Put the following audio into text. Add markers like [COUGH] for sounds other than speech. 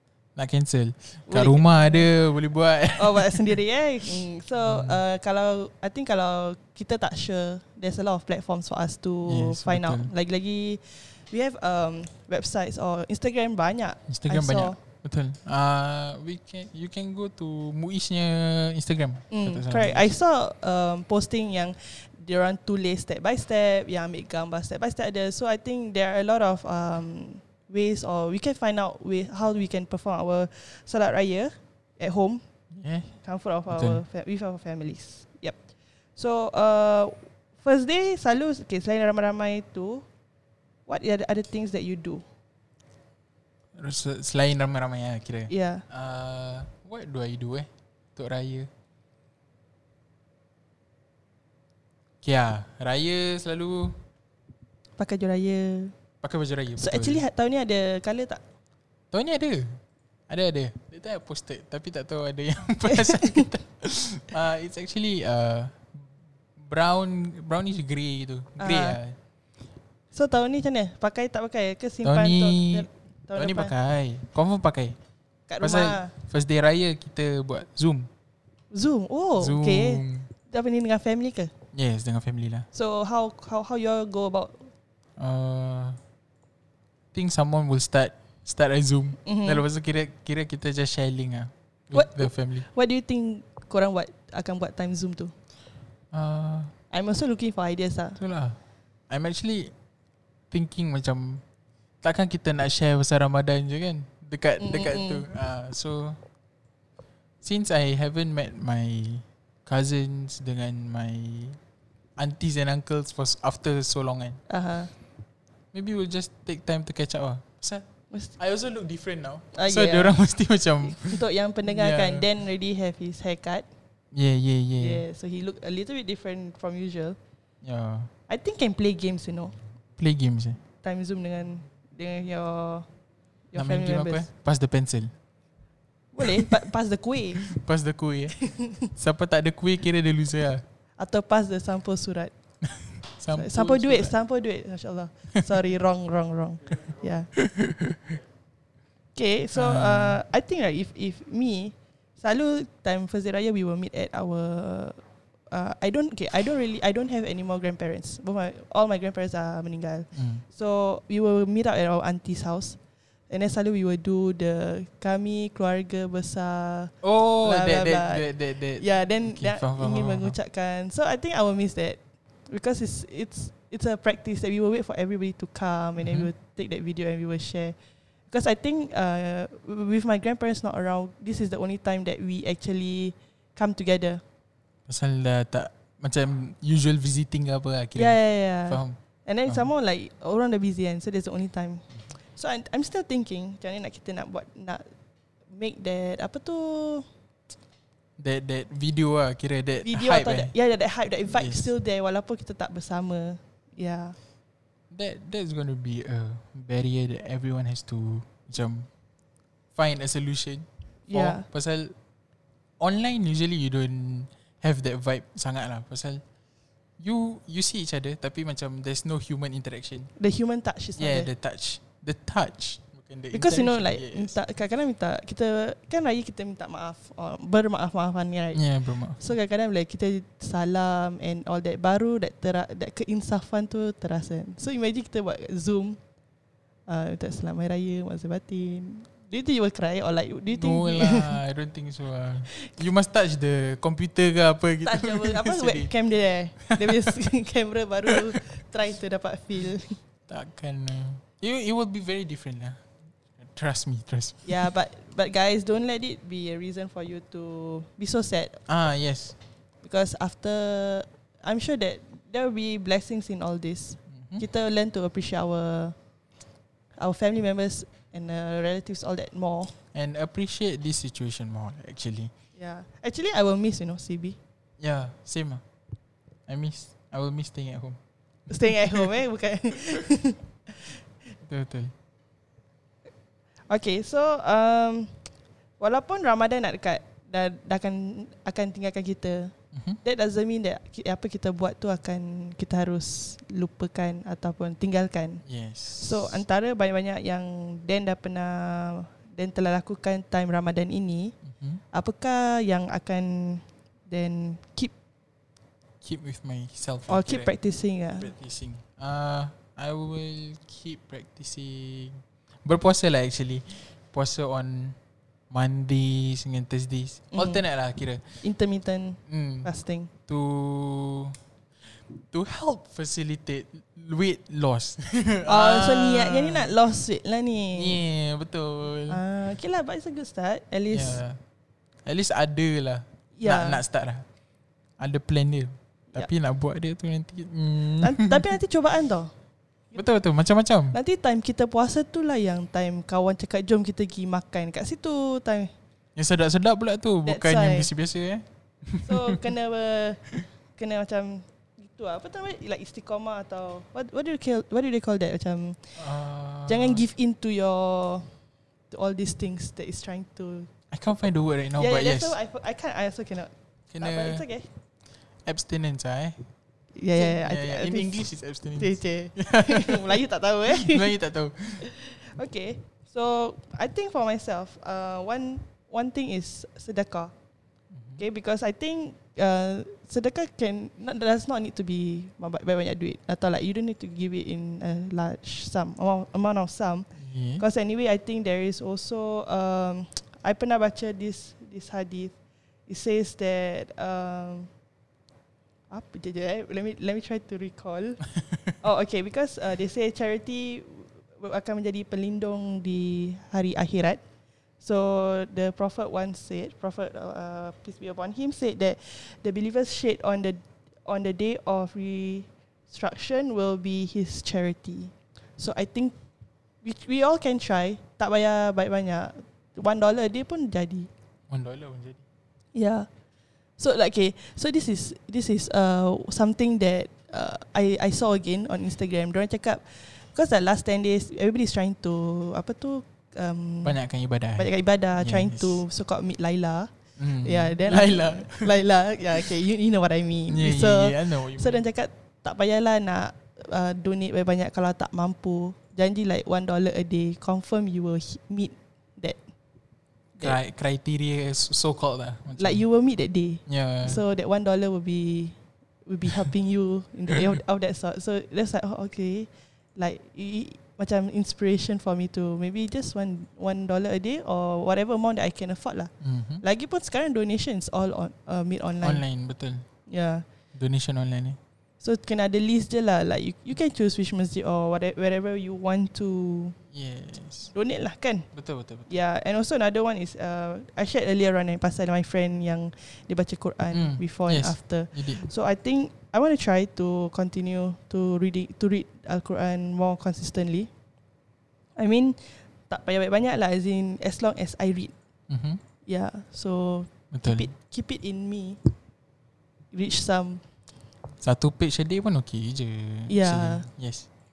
nak cancel. Kat Boleh. rumah ada boleh buat. [LAUGHS] Oh, buat sendiri eh. Mm. So, uh, kalau I think kalau kita tak sure, there's a lot of platforms for us to Yes, find out. betul. Lagi-lagi we have um websites or Instagram banyak. Instagram I saw. banyak. Betul. Uh, we can you can go to Muisnya Instagram. Mm, Kata salah. correct. I saw um, posting yang diorang tulis step by step, yang ambil gambar step by step ada. So I think there are a lot of um, ways or we can find out way, how we can perform our salat raya at home, Eh, comfort of our Betul. fa- with our families. Yep. So uh, first day selalu okay, selain ramai-ramai tu, what are the other things that you do? se- selain ramai-ramai lah kira. Yeah. Uh, what do I do eh? Untuk raya. Okay lah. Raya selalu Pakai baju raya. pakai baju raya. So betul. actually ha- tahun ni ada colour tak? Tahun ni ada. Ada ada. That time I posted tapi tak tahu ada [LAUGHS] yang perasan kita. Uh, it's actually uh, brown brownish grey gitu. Grey Ah. lah. So tahun ni macam mana? Pakai tak pakai ke Tahun simpan ni tahun Tahun ni depan? pakai. Confirm pakai. kat rumah. Pasal first day raya kita buat Zoom. Zoom. Oh, Zoom. Zoom. okay. Apa ni dengan family ke? Yes, dengan family lah. So how how how you all go about? Uh, think someone will start start a Zoom. Mhm. Mm-hmm. Dan lepas tu kira kira kita just share link lah with What- What? the family. What do you think korang buat akan buat time Zoom tu? Ah, uh, I'm also looking for ideas lah. itulah. I'm actually thinking macam takkan Mm, kita nak share pasal Ramadan je kan dekat mm-hmm. dekat tu. Ah, uh, so since I haven't met my cousins dengan my aunties and uncles for s- after so long kan. Aha. Maybe we'll just take time to catch up lah. Pasal Mesti- I also look different now. Ah, so yeah. yeah. orang [LAUGHS] mesti macam Untuk yang pendengar Yeah. kan Dan already have his haircut yeah yeah yeah. Yeah. yeah. so he look a little bit different from usual yeah. I think can play games you know Play games eh. Time Zoom dengan Dengan your Your Nak main family game apa eh? members Pass the pencil. Boleh pa- Pass the kuih Pass the [LAUGHS] kuih eh. Siapa tak ada kuih kira dia loser lah. Atau pass the sampul surat Sampul, Sampul duit surat. Sampul duit MasyaAllah Sorry [LAUGHS] wrong wrong wrong Yeah Okay so uh, I think right If if me Selalu time first day raya We will meet at our uh, I don't okay I don't really I don't have any more grandparents Both my, All my grandparents are meninggal Hmm. So we will meet up at our auntie's house. And then selalu we will do the kami keluarga besar. Oh, Blah, blah, that, that, blah. that, that, that. Yeah, Ya, then Okay, okay, faham, faham, ingin faham, faham. mengucapkan. So I think I will miss that because it's it's it's a practice that we will wait for everybody to come and then we Mhm. will take that video and we will share. Because I think uh, w- with my grandparents not around, this is the only time that we actually come together. Pasal dah tak macam usual visiting ke apa lah kira. Yeah, yeah, yeah. Faham. And then some Faham. more like orang dah busy kan So that's the only time So I, I'm still thinking Macam mana nak kita nak buat Nak make that Apa tu That that video lah kira that Video hype atau eh. that, ya. Yeah that hype That vibe Yes. yes. still there Walaupun kita tak bersama Yeah That that's going to be a barrier that everyone has to macam find a solution. for. Yeah Pasal online usually you don't have that vibe sangat lah. Pasal you you see each other tapi macam there's no human interaction. The human touch is Yeah, not there the touch. The touch. Bukan the Because you know like interaction. minta, Kadang-kadang minta Kita Kan raya kita minta maaf uh, Bermaaf-maafan kan right? Yeah, bermaaf. So kadang-kadang bila kita salam and all that baru that tera, that keinsafan tu terasa. So imagine kita buat Zoom uh, tak selamat hari raya, mak batin. Do you think you will cry or like do you think [LAUGHS] No lah I don't think so lah You must touch the Computer ke apa gitu touch [LAUGHS] apa, apa Sedih. webcam dia eh. Dia punya [LAUGHS] kamera baru try to dapat [LAUGHS] feel. Takkan lah it, it will be very different lah Trust me Trust me Yeah, but but guys, don't let it be a reason for you to be so sad Ah yes because after I'm sure that there will be blessings in all this. Mhm. kita learn to appreciate our our family members and uh, relatives all that more. And appreciate this situation more Actually Yeah. Actually, I will miss you know CB Yeah Same lah I miss I will miss staying at home staying at home. eh, bukan. Betul betul [LAUGHS] okay, so um, walaupun Ramadan nak dekat dah, dah akan akan tinggalkan kita. Mhm. That doesn't mean that ki- apa kita buat tu akan kita harus lupakan ataupun tinggalkan. Yes So antara banyak-banyak yang Dan dah pernah Dan telah lakukan time Ramadan ini, Mhm. apakah yang akan Dan keep Keep with myself Or lah, keep kira. practicing lah. Practicing uh, I will keep practicing Berpuasa lah actually Puasa on Mondays dengan Thursdays Mm. Alternate lah kira Intermittent mm. fasting. To To help facilitate Weight loss [LAUGHS] Ah. Oh, so niatnya ni nak lost weight lah ni. Yeah Ya, betul uh, Ah, okay lah, but it's a good start. At least, Ya. yeah. At least ada lah yeah. nak, nak start lah Ada plan dia Tapi nak buat dia tu nanti mm. Nan- tapi Ya. nanti cubaan tau. [LAUGHS] Betul betul macam-macam Nanti time kita puasa tu lah yang time kawan cakap jom kita pergi makan kat situ. Time. Yang sedap-sedap pula tu That's Bukan yang why. biasa-biasa eh So, kena ber, kena macam itu lah. Apa nama like istiqamah atau what what do you call what do they call that macam uh, [LAUGHS] jangan give in to your to all these things that is trying to I can't find the word right now yeah, But yeah, yes that's why I, I can't I also cannot Tak apa, it's Kena okay abstinence lah eh Yeah, yeah, yeah. I yeah, think- yeah. I In think- English it's abstinence [LAUGHS] [LAUGHS] Cik, cik. [LAUGHS] Melayu tak tahu eh. Melayu tak tahu Okay. So I think for myself, uh, one one thing is sedekah. Okay, because I think uh, sedekah can not, does not need to be banyak banyak duit atau like you don't need to give it in a large sum amount, amount of sum. yeah. Because anyway, I think there is also um, I pernah baca this this hadith. It says that um, apa dia dia, eh? Let me let me try to recall. oh, okay. Because uh, they say charity w- akan menjadi pelindung di hari akhirat So the Prophet once said, Prophet uh, peace be upon him, said that the believer's shade on the on the day of resurrection will be his charity. So I think we, we all can try. Tak bayar banyak-banyak. One dollar a day pun jadi. One dollar pun jadi. Yeah. Ya. So like okay, so this is this is uh something that uh, I I saw again on Instagram. Mereka cakap because the last 10 days everybody's trying to apa tu um Banyakkan ibadah. eh? banyakkan ibadah, Yes. trying to so called meet Laila. Mm. Yeah, then [LAUGHS] Laila. [LAUGHS] Laila, yeah, okay, you, you know what I mean. Yeah, so yeah, yeah, I know what you so mean. dan cakap tak payahlah nak uh, donate banyak-banyak kalau tak mampu. Janji like one dollar a day, confirm you will hi- meet that. that Cri- criteria so called lah. Macam. like you will meet that day. Yeah. So that one dollar will be will be helping you in the of, of that sort. So that's like oh, okay, like i- i- macam inspiration for me to maybe just one one dollar a day or whatever amount that I can afford lah. mm-hmm. Lagipun sekarang donation is all on uh, made online. online betul. Yeah. Donation online eh? ni. So kena ada list je lah Like you, you can choose which masjid Or whatever, wherever you want to Yes. Donate lah kan Betul betul betul. Yeah and also another one is uh, I shared earlier on eh, Pasal my friend yang Dia baca Quran Mm, Before and yes. after You did. So I think I want to try to continue to reading to read Al Quran more consistently. I mean, tak payah banyak-banyak lah. As in, as long as I read, Mm-hmm. yeah. So Betul. keep it keep it in me. Reach some Satu page a day pun okay je. Yeah. Actually. Yes.